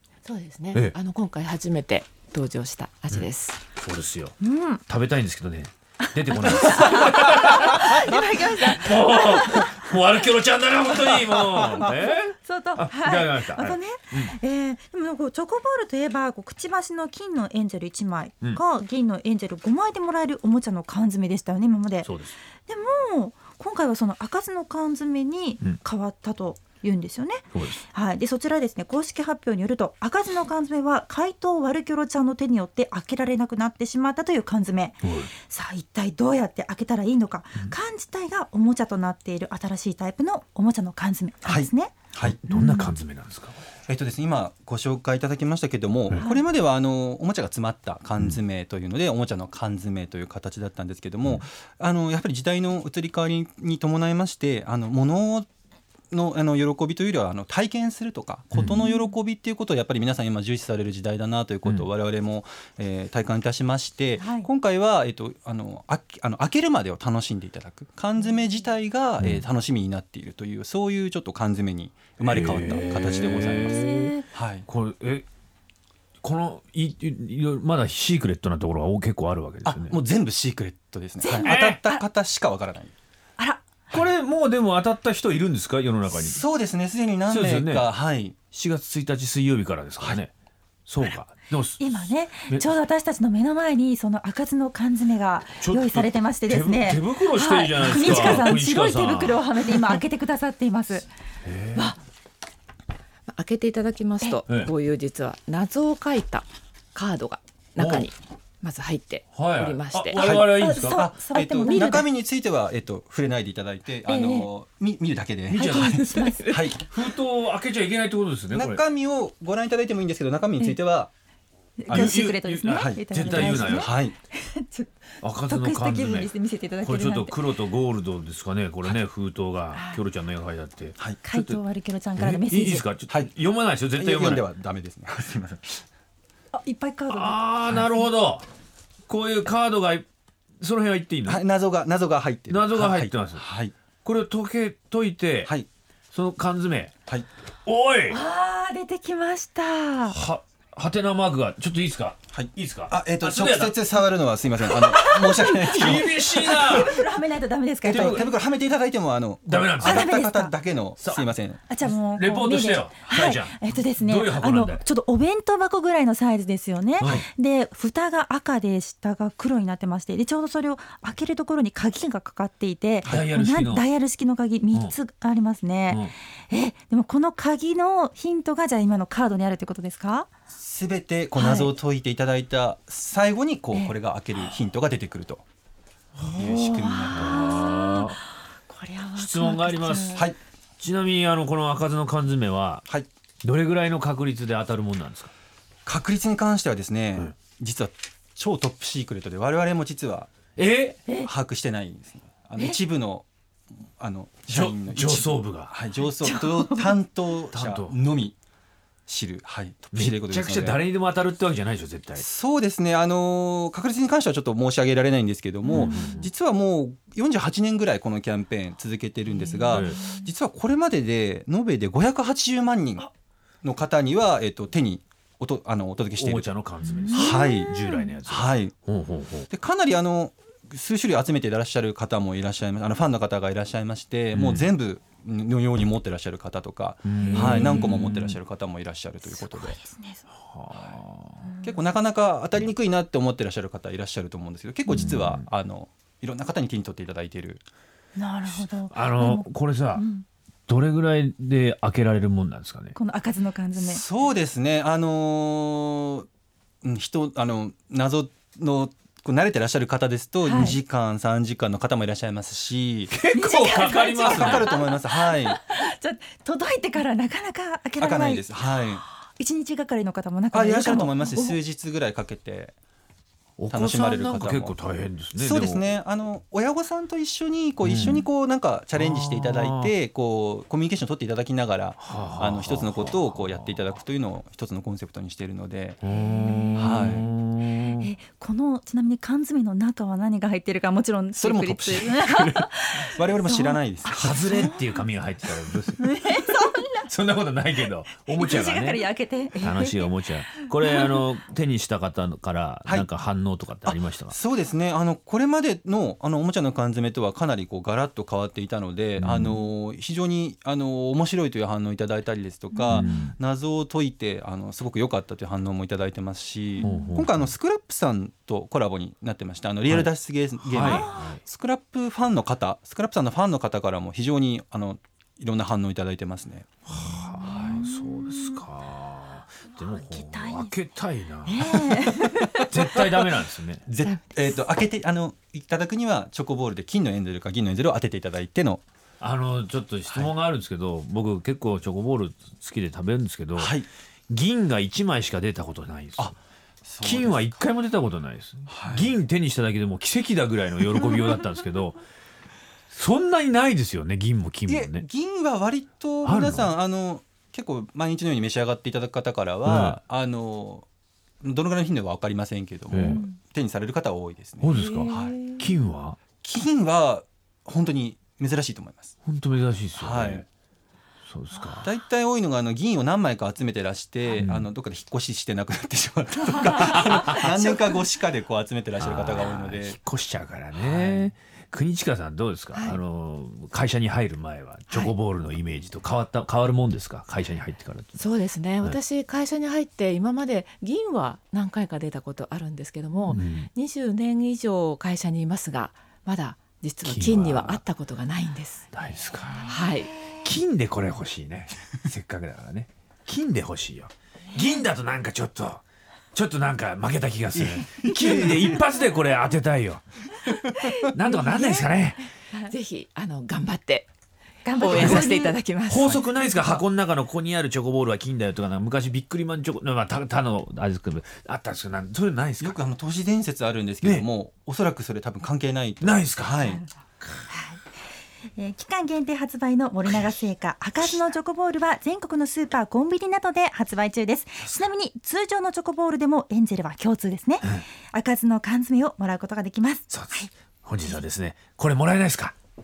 そうですね。ええあの今回初めて登場した味です。そうですようん食べたいんですけどね出てこない もうもうアルキョロちゃんだな本当にもうねそうと、あはじゃあい、わかりましたとね、えーでもなんかこうチョコボールといえばこうくちばしの金のエンジェル1枚か、銀のエンジェル5枚でもらえるおもちゃの缶詰でしたよね今まで。そうですでも今回はその赤酢の缶詰に変わったと言うんですよね。そうですはい、でそちらですね公式発表によると赤酢の缶詰は怪盗ワルキョロちゃんの手によって開けられなくなってしまったという缶詰さあ一体どうやって開けたらいいのか、缶自体がおもちゃとなっている新しいタイプのおもちゃの缶詰なんですね。はいどんな缶詰なんですかえっとですね、今ご紹介いただきましたけども、はいこれまではあのおもちゃが詰まった缶詰というので、おもちゃの缶詰という形だったんですけども、あのやっぱり時代の移り変わりに伴いましてあの物のあの喜びというよりはあの体験するとかことの喜びっていうことをやっぱり皆さん今重視される時代だなということうを我々も、えー体感いたしまして、はい今回は、えっとあのあきあの開けるまでを楽しんでいただく缶詰自体が、えー楽しみになっているというそういうちょっと缶詰に生まれ変わった形でございまへす。ーはいこれえこのいいいろいろまだシークレットなところがお結構あるわけであすよねもう全部シークレットですね、はい部当たった方しかわからないあらこれもうでも当たった人いるんですか世の中にそうですねすでに何そうですよ名ねか、はい4月1日水曜日からですからね、そうかでも今ねえちょうど私たちの目の前にその開かずの缶詰がちょっと用意されてましてですね手ぶ手袋してるじゃないですかは国近さい国近さんん白い手袋をはめて今開けてくださっています開けていただきますとええこういう実は謎を書いたカードが中にまず入っておはいりまして、あ我々はいいんですそうかあ触ってもえっと見るだけ中身については、えっと、触れないでいただいて、あの、み、見るだけで。見ちゃダメ拝見しますはい。封筒を開けちゃいけないってことですねこれ中身をご覧いただいてもいいんですけど、中身については。あシークレットですねゆゆはいいただいて絶対言うなよますねはい。ちょっ赤とずの得した缶気分詰にして見せていただけこれるちょっなとんて黒とゴールドですかねこれね封筒がキョロちゃんの絵が描いてあってはい。怪盗ワルキロちゃんからえのいメッセージいですかちょっとはい読まないですよ絶対読読まんないではダメです ね。すみません。あいっぱいカードがああなるほどこういうカードがいその辺は言っていいの、はい、謎が、謎が入ってる。謎が入ってますはい。これを解け解いて、はい。その缶詰はい。おいあー出てきましたははてなマークがちょっといいですかはいいいですかあ、えっと、ちょ直っやだ接触るのはすみません。あの、申し訳ないですけど。厳しいな袋はめないとダメですかえやっぱっと、り手袋はめていただいても、あの、ダメなんですか当たった方だけの、さあすみません。あじゃあもうレポートしてよこう見はるいでじゃあえっとですねどういう箱あなんのだよちょっとお弁当箱ぐらいのサイズですよね、はいで蓋が赤で下が黒になってましてでちょうどそれを開けるところに鍵がかかっていてダイヤル式のなんダイヤル式の鍵3つありますね、えでもこの鍵のヒントがじゃあ今のカードにあるということですかすべて、こう、謎を解いていただいた、最後に、こう、これが開けるヒントが出てくると。いう仕組みになっあーこれは質問がありますてます。はい。ちなみにあのこの開かずの缶詰ははい。どれぐらいの確率で当たるもんなんですか確率に関してはですね、ん実は超トップシークレットで我々も実はえ把握してないんですねあの一部のあのじょ社員の一上層部がはい、上層 部と担当担者当のみ知る、はい、トップシークレットめですちゃくのでちゃ誰にでも当たるってわけじゃないでしょ絶対そうですね、あのー確率に関してはちょっと申し上げられないんですけども、実はもう48年ぐらいこのキャンペーン続けてるんですが、ええ実はこれまでで延べで580万人の方には、えっと手におとあのお届けしておいもるちゃの缶詰ですはい従来のやつはい、ほうほうほうでかなりあの数種類集めていらっしゃる方もいらっしゃいますあのファンの方がいらっしゃいまして、もう全部のように持ってらっしゃる方とか、はい、何個も持ってらっしゃる方もいらっしゃるということで結構なかなか当たりにくいなって思ってらっしゃる方いらっしゃると思うんですけど結構実は、あのいろんな方に手に取っていただいているなるほどあのこれさどれぐらいで開けられるもんなんですかねこの開かずの缶詰そうですねあのーうん人あの謎のこう慣れてらっしゃる方ですとはい2時間、3時間の方もいらっしゃいますし結構かかりますかかねると思いますはいじゃあ届いてからなかなか開けら開れかなないいですはい一日がかりの方も中あにいいらっるしかゃるもと思いますお数日ぐらいかけてお楽子しまされんるな方んもか結構大変ですねそうですもねあの親御さんと一緒にこう一緒にこうなんかチャレンジしていただいてこうコミュニケーション取っていただきながらはああの一つのことをこうやっていただくというのを一つのコンセプトにしているのでうーんえこのちなみに缶詰の中は何が入ってるかもちろんそれもトップシークレ 我々も知らないです外れっていう紙が入ってたらどうする そんなことないけどおもちゃが一日がかりね開けて楽しいおもちゃこれあの手にした方からはいなんか反応とかってありましたかそうですねあのこれまでのあのおもちゃの缶詰とはかなりこうガラッと変わっていたので、あの非常にあの面白いという反応をいただいたりですとか、うん謎を解いてあのすごく良かったという反応もいただいてますし、ほうほう今回あのスクラップさんとコラボになってましたあのリアル脱出ゲーム、ゲームのスクラップファンの方スクラップさんのファンの方からも非常にあのいろんな反応をいただいてますね。はいそうですかでもけたい開けたいな 絶対ダメなんですよねぜえっ、と開けてあのいただくにはチョコボールで金のエンゼルか銀のエンゼルを当てていただいてのあのちょっと質問があるんですけど、僕結構チョコボール好きで食べるんですけど、はい銀が1枚しか出たことないですあ金は1回も出たことないです、銀手にしただけでもう奇跡だぐらいの喜びようだったんですけど そんなにないですよね銀も金もでね銀は割と皆さんあの結構毎日のように召し上がっていただく方からは、あのどのぐらいの頻度は分かりませんけども、ええ手にされる方は多いですそうねですか、はい金は金は本当に珍しいと思います本当珍しいですよね、はいそうですか大体多いのがあの銀を何枚か集めてらして、うんあのどっかで引っ越ししてなくなってしまったとか あの何年か越しかでこう集めてらっしゃる方が多いのあーで引っ越しちゃうからね、国近さんどうですか、はいあの会社に入る前はチョコボールのイメージと変わった、変わるもんですか会社に入ってからそうですね、はい私会社に入って今まで銀は何回か出たことあるんですけども、うん20年以上会社にいますがまだ実は金金はにはあったことがないんですないですかはい金でこれ欲しい ねせっかくだからね金で欲しいよ銀だとなんかちょっとちょっとなんか負けた気がする金で一発でこれ当てたいよなんとかなんないですか ねぜひあの頑張って頑張っ応て援させていただきます法則ないですか箱の中のここにあるチョコボールは金だよとかなんか昔ビックリマンチョコ、まあ、た他のあれですけどあったんですけどなんそういうのないですかよくあの都市伝説あるんですけども、おそらくそれ多分関係ないとないですかはいえー期間限定発売の森永製菓赤酢のチョコボールは全国のスーパーコンビニなどで発売中ですちなみに通常のチョコボールでもエンゼルは共通ですね赤酢の缶詰をもらうことができますそうです。本日はですね、これもらえないですか。